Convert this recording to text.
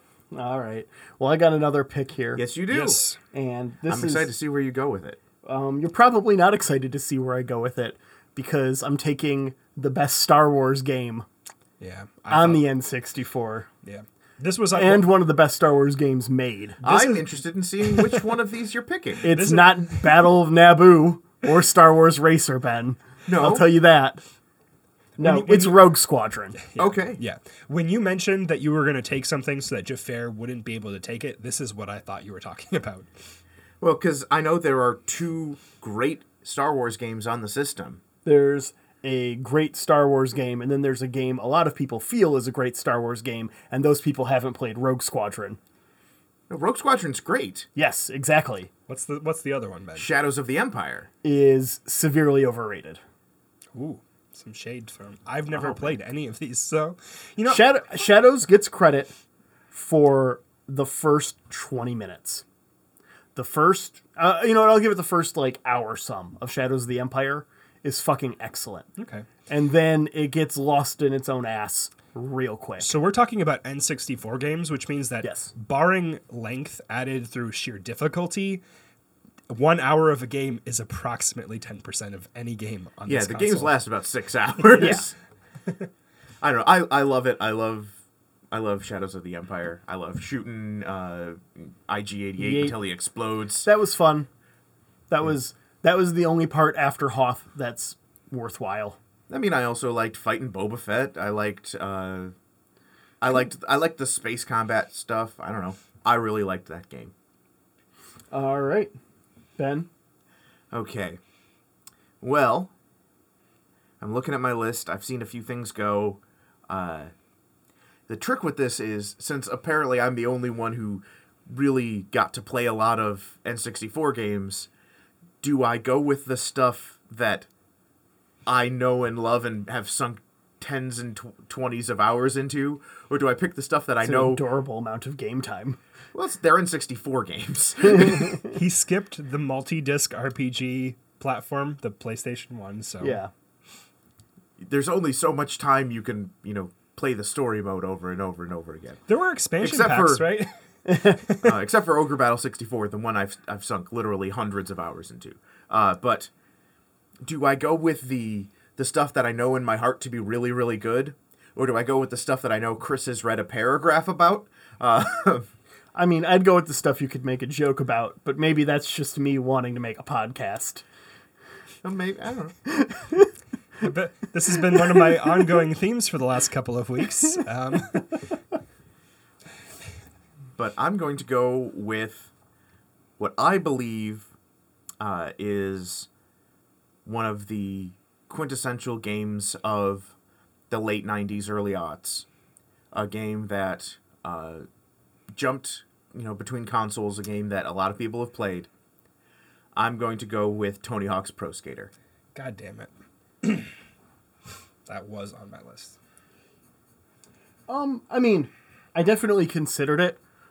All right. Well, I got another pick here, Yes, you do. and this I'm is excited to see where you go with it. Um, you're probably not excited to see where I go with it because I'm taking the best Star Wars game Yeah. I on thought- the N64 yeah. This was like, Um, and one of the best Star Wars games made. I'm interested in seeing which one of these you're picking. It's not Battle of Naboo or Star Wars Racer, Ben. No. I'll tell you that. No, you- when it's you- Rogue Squadron. okay. Yeah. When you mentioned that you were going to take something so that Jafar wouldn't be able to take it, this is what I thought you were talking about. Well, because I know there are two great Star Wars games on the system. There's a great Star Wars game, and then there's a game a lot of people feel is a great Star Wars game, and those people haven't played Rogue Squadron. No, Rogue Squadron's great. Yes, exactly. What's the What's the other one, Ben? Shadows of the Empire. Is severely overrated. Ooh, some shade from. I've Oh. never played any of these, so you know. Shadow, Shadows gets credit for the first 20 minutes. The first, uh, you know what, I'll give it the first like hour sum of Shadows of the Empire is fucking excellent. okay. And then it gets lost in its own ass real quick. So we're talking about N64 games, which means that Yes. barring length added through sheer difficulty, one hour of a game is approximately 10% of any game on Yeah, this the console. games last about six hours. I don't know. I, I love it. I love I love Shadows of the Empire. I love shooting uh, IG88 Ye- until he explodes. That was fun. That was that was the only part after Hoth that's worthwhile. I mean, I also liked fighting Boba Fett. I liked, uh, I liked, I liked the space combat stuff. I don't know. I really liked that game. All right, Ben. Okay. Well, I'm looking at my list. I've seen a few things go. Uh, the trick with this is since apparently I'm the only one who really got to play a lot of N64 games, do I go with the stuff that I know and love and have sunk tens and tw- 20s of hours into? Or do I pick the stuff that I It's an know? adorable amount of game time. Well, it's, they're N64 games. He skipped the multi-disc RPG platform, the PlayStation One. So Yeah. there's only so much time you can, you know, play the story mode over and over and over again. there were expansion Except packs, for- right? Uh, except for Ogre Battle 64, the one I've I've sunk literally hundreds of hours into. Uh, but do I go with the the stuff that I know in my heart to be really really good, or do I go with the stuff that I know Chris has read a paragraph about? Uh, I mean, I'd go with the stuff you could make a joke about, but maybe that's just me wanting to make a podcast. Uh, Maybe I don't know. but this has been one of my ongoing themes for the last couple of weeks. Um, But I'm going to go with what I believe uh, is one of the quintessential games of the late 90s, early aughts. A game that uh, jumped, you know, between consoles, a game that a lot of people have played. I'm going to go with Tony Hawk's Pro Skater. God damn it. that was on my list. Um, I mean, I definitely considered it,